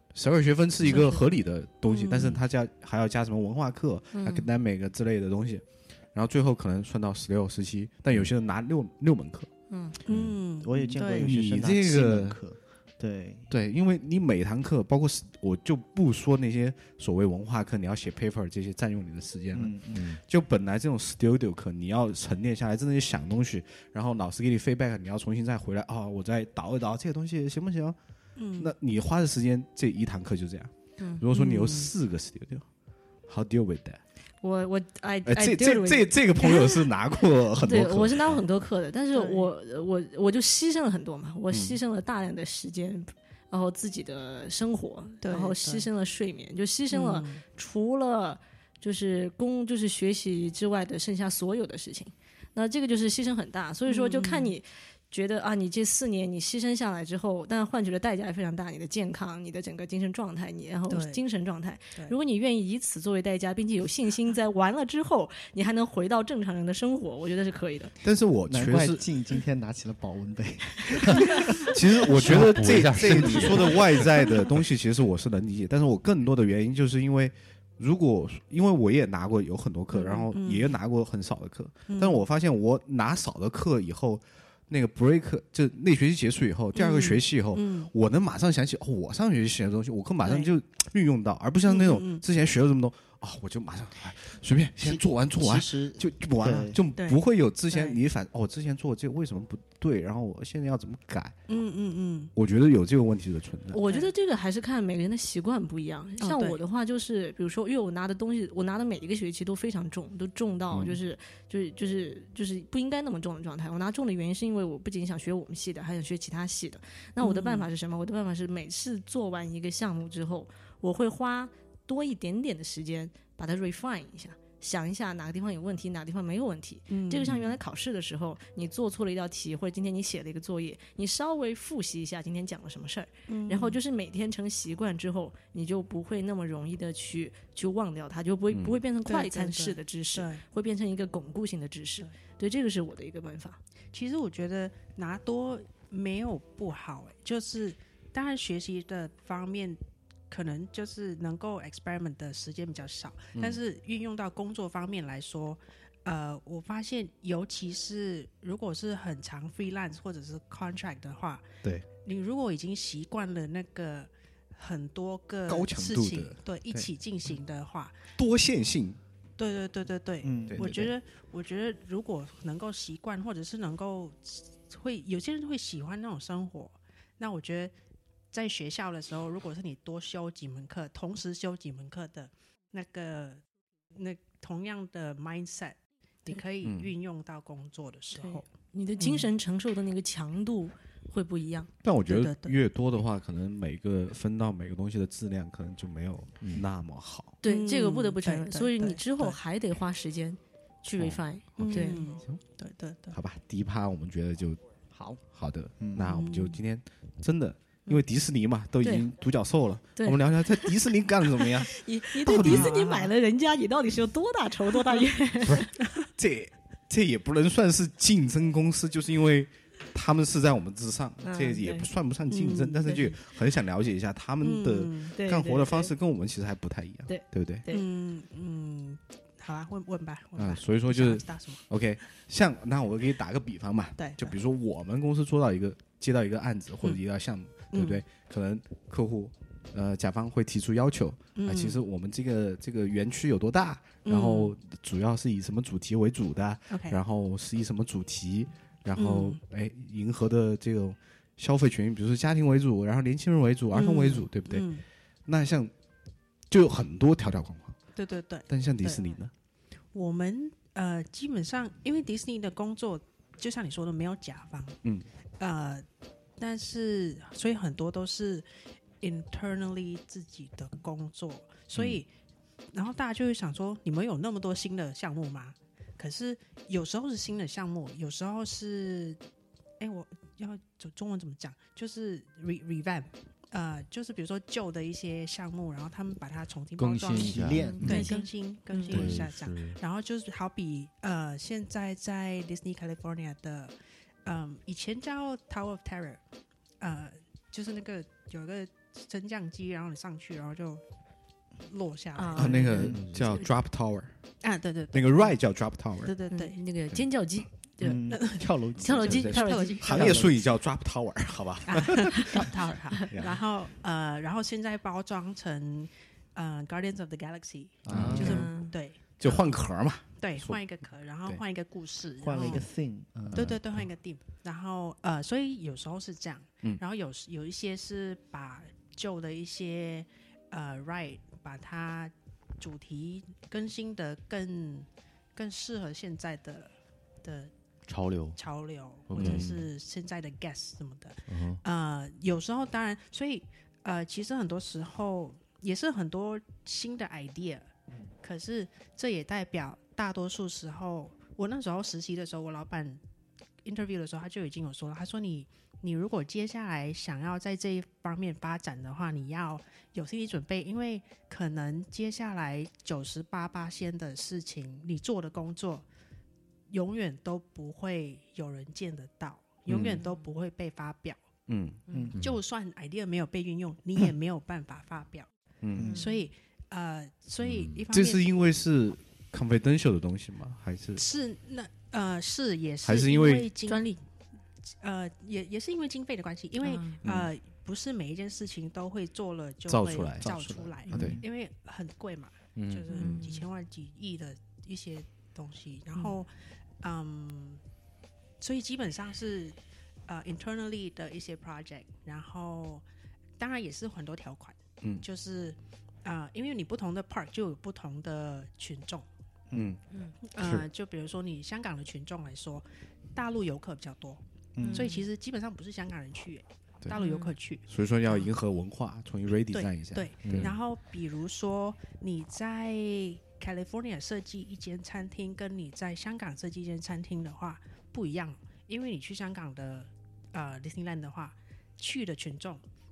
十二学分是一个合理的东西，嗯但是它加还要加什么文化课、嗯 academic 之类的东西，然后最后可能算到十六、十七，但有些人拿六六门课。嗯嗯，我也见过有对学生拿你这七个门课，对，对，因为你每堂课，包括是我就不说那些所谓文化课，你要写 paper 这些占用你的时间了。嗯嗯就本来这种 studio 课，你要沉淀下来，真的去想东西，然后老师给你 feedback，你要重新再回来啊、我再倒一倒这个东西行不行？嗯，那你花的时间这一堂课就这样。嗯如果说你有嗯四个 studio，how、deal with that？我我 I 呃， I 这 do 这 it 这这个朋友是拿过很多哎对，我课，是拿过很多课的，但是对我我我就牺牲了很多嘛，嗯我牺牲了大量的时间，然后自己的生活，对嗯然后牺对牲了睡眠，就牺牲了除了就是工就是学习之外的剩下所有的事情。那这个就是牺牲很大，所以说就嗯看你觉得、啊，你这四年你牺牲下来之后，但换取的代价也非常大，你的健康、你的整个精神状态，你然后对精神状态对。如果你愿意以此作为代价，并且有信心，在完了之后你还能回到正常人的生活，我觉得是可以的。但是我确难怪实，静今天拿起了保温杯，其实我觉 得补这一下这身你说的外在的东西，其实我是能理解，但是我更多的原因就是因为。如果因为我也拿过有很多课，嗯然后也拿过很少的课，嗯，但是我发现我拿少的课以后，那个 break 就那学期结束以后，第二个嗯学期以后，嗯我能马上想起哦，我上学期学的东西，我可马上对就运用到，而不像嗯那嗯种嗯之前学了这么多啊、我就马上哎随便先其做完 做完其，实就就不玩了，对就对不会有之前对你反哦，之前做这个为什么不对，然后我现在要怎么改？嗯嗯嗯，我觉得有这个问题的存在。我觉得这个还是看每个人的习惯不一样。哦像对我的话，就是比如说，因为我拿的东西，我拿的每一个学期都非常重，都重到嗯就是、就是就是就是不应该那么重的状态。我拿重的原因是因为我不仅想学我们系的，还想学其他系的。那我的办嗯法是什么？我的办法是每次做完一个项目之后，我会花多一点点的时间把它 refine 一下。想一下哪个地方有问题，哪个地方没有问题。嗯这个像原来考试的时候，你做错了一道题，或者今天你写了一个作业，你稍微复习一下今天讲了什么事儿，嗯然后就是每天成习惯之后，你就不会那么容易的去去忘掉它，就不会、不会变成对快对餐对式的知识，对，会变成一个巩固性的知识。对，这个是我的一个办法。其实我觉得拿多没有不好、欸，就是当然学习的方面可能就是能够 experiment 的时间比较少，嗯但是运用到工作方面来说，呃，我发现尤其是如果是很长 freelance 或者是 contract 的话，对，你如果已经习惯了那个。很多个高强事度情的对一对起进行的话，多线性，对对对对对，嗯对我觉得，我觉得如果能够习惯，或者是能够会有些人会喜欢那种生活，那我觉得在学校的时候，如果是你多修几门课，同时修几门课的那个那同样的 mindset，你可以嗯运用到工作的时候。嗯你的精神承受的那个强度会不一样。但我觉对得对对越多的话，可能每个分到每个东西的质量可能就没有嗯那么好。对，嗯这个不得不承对认。对所以对你之后对还得花时间去哦 refine、嗯对，对对对，好吧，第一趴我们觉得就好，好的，嗯那我们就嗯今天真的，因为迪士尼嘛，都已对经独角兽了，对我们聊聊在迪士尼干的怎么样？你你到对底迪士尼买了人家，你到底是有多大仇多大怨？这这也不能算是竞争公司，就是因为他们是在我们之上，嗯这也不算不上竞争，对但是就很想了解一下他们的嗯对干活的方。对式跟我们其实还不太一样，对对不对？对嗯嗯，好啊，问问吧，问嗯，吧，所以说就想要是知道什么？ OK，像那我给你打个比方嘛，对，就对比如说我们公司做到一个接到一个案子或者嗯一个项目，对不对？可能客户呃甲方会提出要求，啊，其嗯实我们这个这个园区有多大，然后主要是以什么主题为主的， OK，然后是以什么主题，然后嗯哎迎合的这种消费群，比如说家庭为主，然后年轻人为主，儿童为主，对不对？嗯，那像就有很多条条框框，对对对，但像迪士尼呢，我们呃，基本上因为迪士尼的工作，就像你说的，没有甲方，嗯，呃，但是所以很多都是 internally 自己的工作，所以、嗯然后大家就会想说，你们有那么多新的项目吗？可是有时候是新的项目，有时候是，哎，我要中中文怎么讲？就是 re revamp，呃，就是比如说旧的一些项目，然后他们把它重新包更装新一下，一提下，炼对，更新更新更嗯新对一下这样。是然后就是好比呃，现在在 Disney California 的，嗯、以前叫 Tower of Terror，呃，就是那个有一个升降机，然后你上去，然后就落下来。啊啊，那个嗯叫 Drop Tower，啊，对对对，那个 Ride 叫 Drop Tower，对对对对，对，那个尖叫鸡、对嗯， 跳楼机，跳楼机、对对跳楼对机，行业术语叫 Drop Tower，好 吧？好好。嗯 然后呃，然后现在包装成呃 Guardians of the Galaxy，啊就是嗯对就换壳嘛，对，说换一个壳，然后对换一个故事，换了一然后个 thing，嗯嗯对对对，换一个 team，然后呃，所以有时候是这样，然后有时有一些是把旧的一些呃 right 把它主题更新的更更适合现在的的潮流，嗯潮流， OK 或者是现在的 guess 什么的，嗯呃，有时候当然，所以呃，其实很多时候也是很多新的 idea，可嗯是这也代表大多数时候，我那时候实习的时候，我老板 interview 的时候，他就已经有说了，他说你你如果接下来想要在这一方面发展的话，你要有心理准备，因为可能接下来九十八八仙的事情，你做的工作永远都不会有人见得到，永远都不会被发表。嗯嗯就算 idea 没有被运用，你也没有办法发表。嗯，所以，呃，所以一方这面是因为是 confidential 的东西吗？还是是那呃是也是还是因因为经专利，呃也也是因为经费的关系，因嗯为、啊呃不是每一件事情都会做了就造会出来造造出出来，啊对因为很贵嘛，嗯就是嗯几千万、几亿的一些东西。然后，嗯，所以基本上是呃 internally 的一些 project，然后当然也是很多条款，嗯就是啊、呃因为你不同的 park 就有不同的群众，嗯呃，就比如说你香港的群众来说，大陆游客比较多，嗯所以其实基本上不是香港人去、对大陆游客去，所以说要迎合文化，重新 ready 对站一下。对，嗯然后比如说你在 California 设计一间餐厅，跟你在香港设计一间餐厅的话不一样，因为你去香港的呃 Disneyland 的话，去的群众，